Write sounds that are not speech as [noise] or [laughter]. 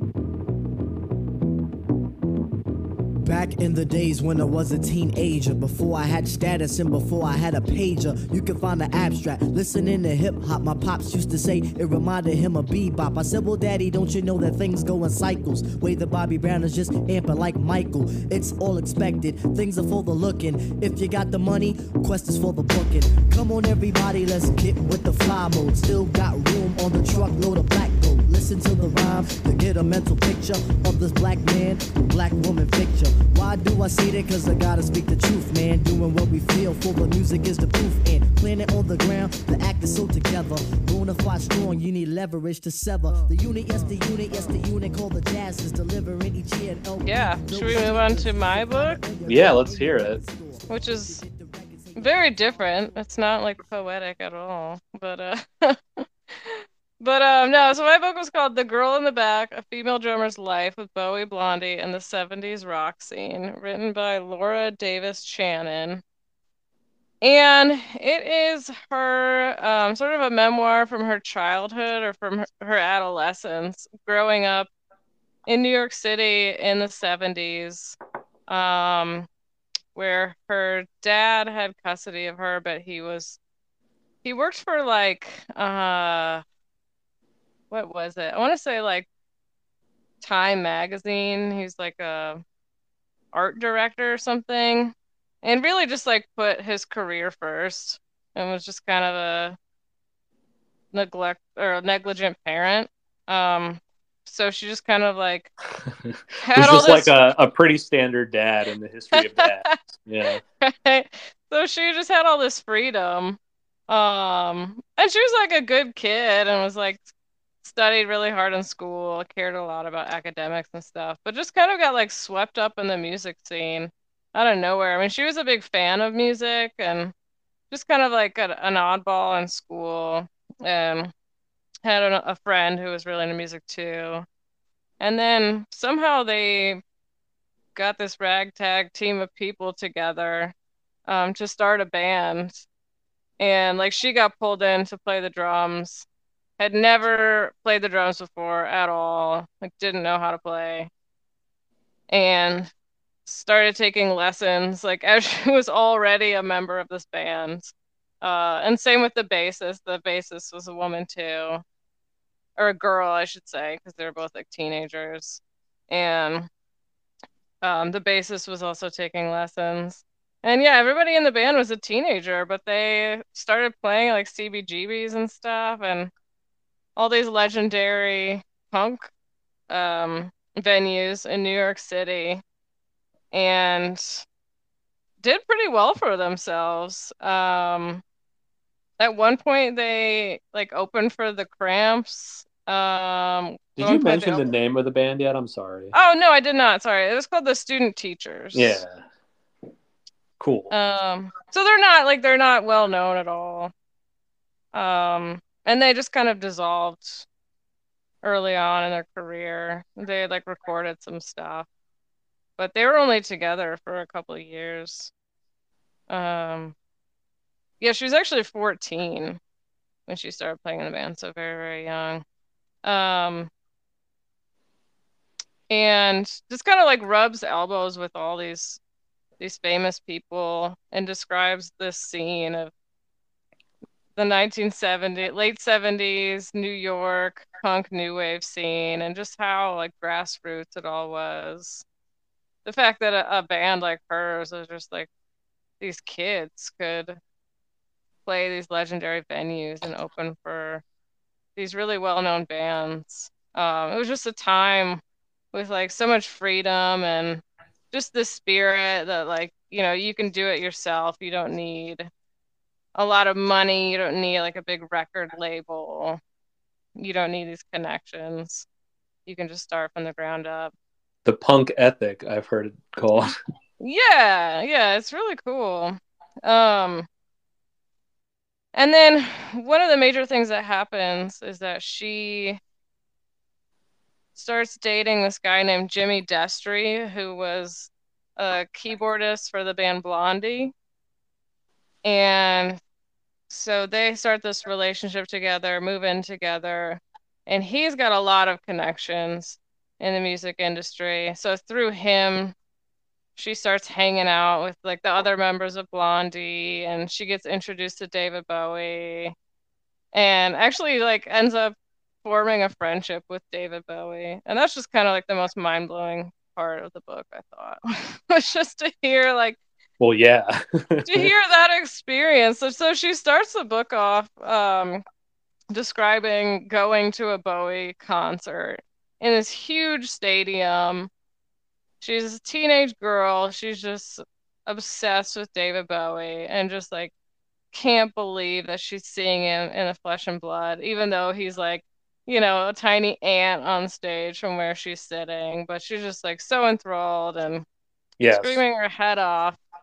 Back in the days when I was a teenager, before I had status and before I had a pager, you can find the abstract. Listening to hip hop, my pops used to say it reminded him of bebop. I said, Well, daddy, don't you know that things go in cycles? Way the Bobby Brown is just amping like Michael. It's all expected, things are for the looking. If you got the money, quest is for the booking. Come on, everybody, let's get with the fly mode. Still got room on the truckload of black gold. Listen to the rhyme to get a mental picture of this black man, black woman picture. Why do I say that? Cause I gotta speak the truth, man. Doing what we feel for the music is the proof. And planet on the ground, the act is so together. Bonafide strong, you need leverage to sever. The unit, yes, the unit, yes, the unit called the jazz is delivering each year. Yeah, should we move on to my book? Yeah, let's hear it. Which is very different. It's not like poetic at all. But uh [laughs] But um no, so my book was called The Girl in the Back, A Female Drummer's Life with Bowie Blondie and the 70s Rock Scene, written by Laura Davis Chanin. And it is her um, sort of a memoir from her childhood or from her, her adolescence, growing up in New York City in the 70s, um, where her dad had custody of her, but he was he worked for like uh what was it? I want to say like Time magazine. He's like a art director or something. And really just like put his career first and was just kind of a neglect or a negligent parent. Um so she just kind of like [laughs] had all just this like a, a pretty standard dad in the history of dads. [laughs] Yeah. right? So she just had all this freedom. Um, and she was like a good kid and was like studied really hard in school, cared a lot about academics and stuff, but just kind of got like swept up in the music scene out of nowhere. I mean, she was a big fan of music and just kind of like a, an oddball in school and had a, a friend who was really into music too. And then somehow they got this ragtag team of people together um, to start a band. And like she got pulled in to play the drums, had never played the drums before at all, like didn't know how to play, and started taking lessons like [laughs] as she was already a member of this band. Uh, and same with the bassist. The bassist was a woman too, or a girl, I should say, because they were both like teenagers. And um, the bassist was also taking lessons. And yeah, everybody in the band was a teenager, but they started playing like CBGBs and stuff and all these legendary punk um, venues in New York City and did pretty well for themselves. Um, at one point, they like opened for the Cramps. Um, Did you mention the name of the band yet? I'm sorry. Oh no, I did not. Sorry, it was called the Student Teachers. Yeah. Cool. Um, so they're not like they're not well known at all. Um, and they just kind of dissolved early on in their career. They like recorded some stuff, but they were only together for a couple of years. Um, yeah, she was actually 14 when she started playing in the band, so very, very young. Um, and just kind of like rubs elbows with all these these famous people and describes this scene of the 1970s, late 70s New York punk new wave scene and just how like grassroots it all was. The fact that a, a band like hers was just like these kids could play these legendary venues and open for these really well-known bands. Um, it was just a time with like so much freedom and just the spirit that like you know you can do it yourself you don't need a lot of money. You don't need like a big record label. You don't need these connections. You can just start from the ground up. The punk ethic, I've heard it called. [laughs] yeah yeah it's really cool. Um and then one of the major things that happens is that she starts dating this guy named Jimmy Destri, who was a keyboardist for the band Blondie. And so they start this relationship together, move in together, and he's got a lot of connections in the music industry. So through him, she starts hanging out with like the other members of Blondie, and she gets introduced to David Bowie, and actually like ends up forming a friendship with David Bowie. And that's just kind of like the most mind blowing part of the book, I thought. [laughs] was just to hear like Well, yeah. [laughs] to hear that experience. So, so she starts the book off um, describing going to a Bowie concert in this huge stadium she's a teenage girl. She's just obsessed with David Bowie and just like can't believe that she's seeing him in the flesh and blood, even though he's like, you know, a tiny ant on stage from where she's sitting. But she's just like so enthralled and Yes. screaming her head off.